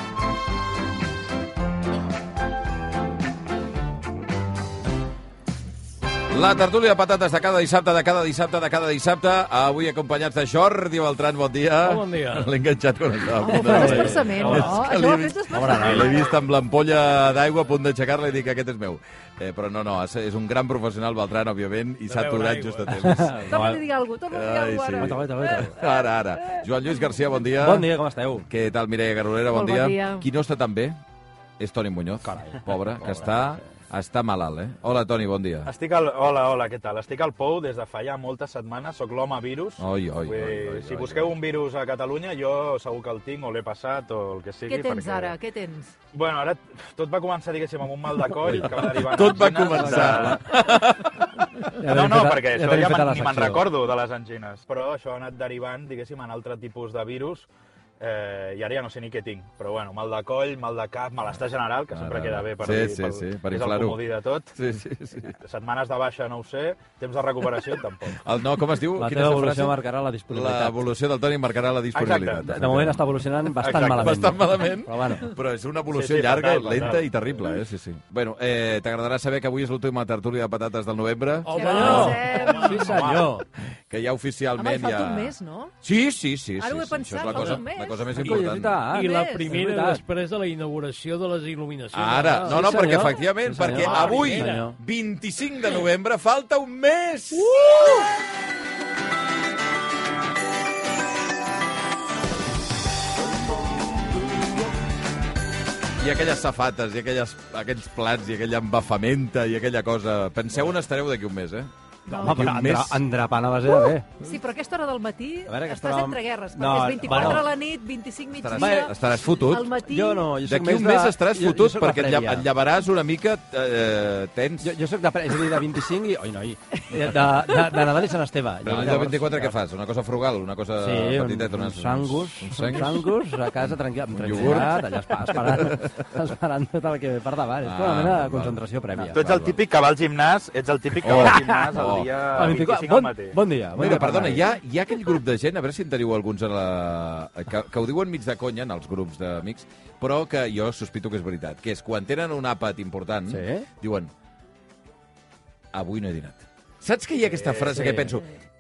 La tertúlia de patates de cada dissabte, de cada dissabte, de cada dissabte. Avui acompanyats de Jordi Beltran, bon dia. Oh, Bon dia. L'he enganxat quan estava. Ho fas expressament, no? Això ho fes expressament. L'he vist amb l'ampolla d'aigua a punt d'aixecar-la i dic que aquest és meu. Eh, però no, no, és- és un gran professional, Beltran, òbviament, i s'ha beure aturat aigua. just a temps. Torna a dir alguna cosa, torna a Ai, dir sí. alguna Aguanta, cosa. aguanta, Eh, aguanta. Ara, ara. Joan Lluís Garcia, bon dia. Bon dia, com esteu? Què tal, Mireia Garolera? Bon, Molt bon dia. Qui no està tan bé és Toni Muñoz, pobre, que està, està malalt, eh? Hola, Toni, bon dia. Estic al... Hola, hola, què tal? Estic al POU des de fa ja moltes setmanes, sóc l'home virus. Oi, oi, Vull oi, dir, oi, si oi, busqueu oi. un virus a Catalunya, jo segur que el tinc o l'he passat o el que sigui. Què tens perquè... ara? Què tens? Bueno, ara tot va començar, diguéssim, amb un mal de coll que va derivar... en Tot va angines. començar. No, no, perquè això ja, tenim feta ja la ni me'n secció. recordo de les angines. Però això ha anat derivant, diguéssim, en altre tipus de virus eh, i ara ja no sé ni què tinc. Però bueno, mal de coll, mal de cap, malestar general, que sempre Ara, queda bé per sí, dir... sí, pel- sí, per és el inflar-ho. comodí de tot. Sí, sí, sí. Setmanes de baixa, no ho sé. Temps de recuperació, tampoc. El, no, com es diu? La Quina teva és evolució frase? marcarà la disponibilitat. L'evolució del Toni marcarà la disponibilitat. Exacte. De moment està evolucionant bastant Exacte. malament. Bastant malament. Però bueno, Però és una evolució Sí, sí, sí, sí, llarga, fatal, fatal. lenta i terrible, eh? Sí, sí. Bueno, eh, t'agradarà saber que avui és l'última tertúlia de patates del novembre, oh. Que no! avancem. sí senyor. que ja Home, oficialment falta ja... un mes, no? Sí, sí, sí. Ara sí, ho he sí. Això pensat, és la falta cosa, un mes. la cosa més Sí, important. ah, I la Més, és primera veritat. després de la inauguració de les il·luminacions. Ara, no, no, Sí, perquè senyor. efectivament, Sí, senyor. perquè Ah, avui, sí, senyor. 25 de novembre, falta un mes! Uh! I aquelles safates, i aquelles, aquells plats, i aquella embafamenta, i aquella cosa... Penseu on estareu d'aquí un mes, eh? Home, però Un mes. endra, endrapant a base de bé. Sí, però a aquesta hora del matí A veure, que estàs estàvem- entre guerres, perquè No, és 24 bueno. a la nit, 25 migdia, Estaràs, estaràs al fotut. matí... Jo no, jo soc D'aquí més un de... mes estaràs jo- jo fotut soc la perquè et, lla- prèvia. et llevaràs una mica eh, tens. Jo, jo soc de, pre- és a dir, de 25 i... Oi, noi. De, de, de, de Nadal i Sant Esteve. Però el dia 24 què fas? Una cosa frugal, una cosa Sí, petiteta? un, una- uns sangus, Un uns sangus? sangus a casa tranquil, amb iogurt. tranquil·litat, allà espa- esperant, esperant tot el que ve per davant. És com Ah, una mena val. de concentració prèvia. Tu ets Val, el val. típic que va al gimnàs, ets el típic que Oh. va al gimnàs el Oh. dia Ah, 25 bon, al matí. bon dia. Bon Mira, dia per perdona, anar. hi ha, hi ha aquell grup de gent, a veure si en teniu alguns a la... que, que ho diuen mig de conya en els grups d'amics, però que jo sospito que és veritat, que és quan tenen un àpat important, Sí. diuen avui no he dinat. Saps que hi ha aquesta frase sí. que penso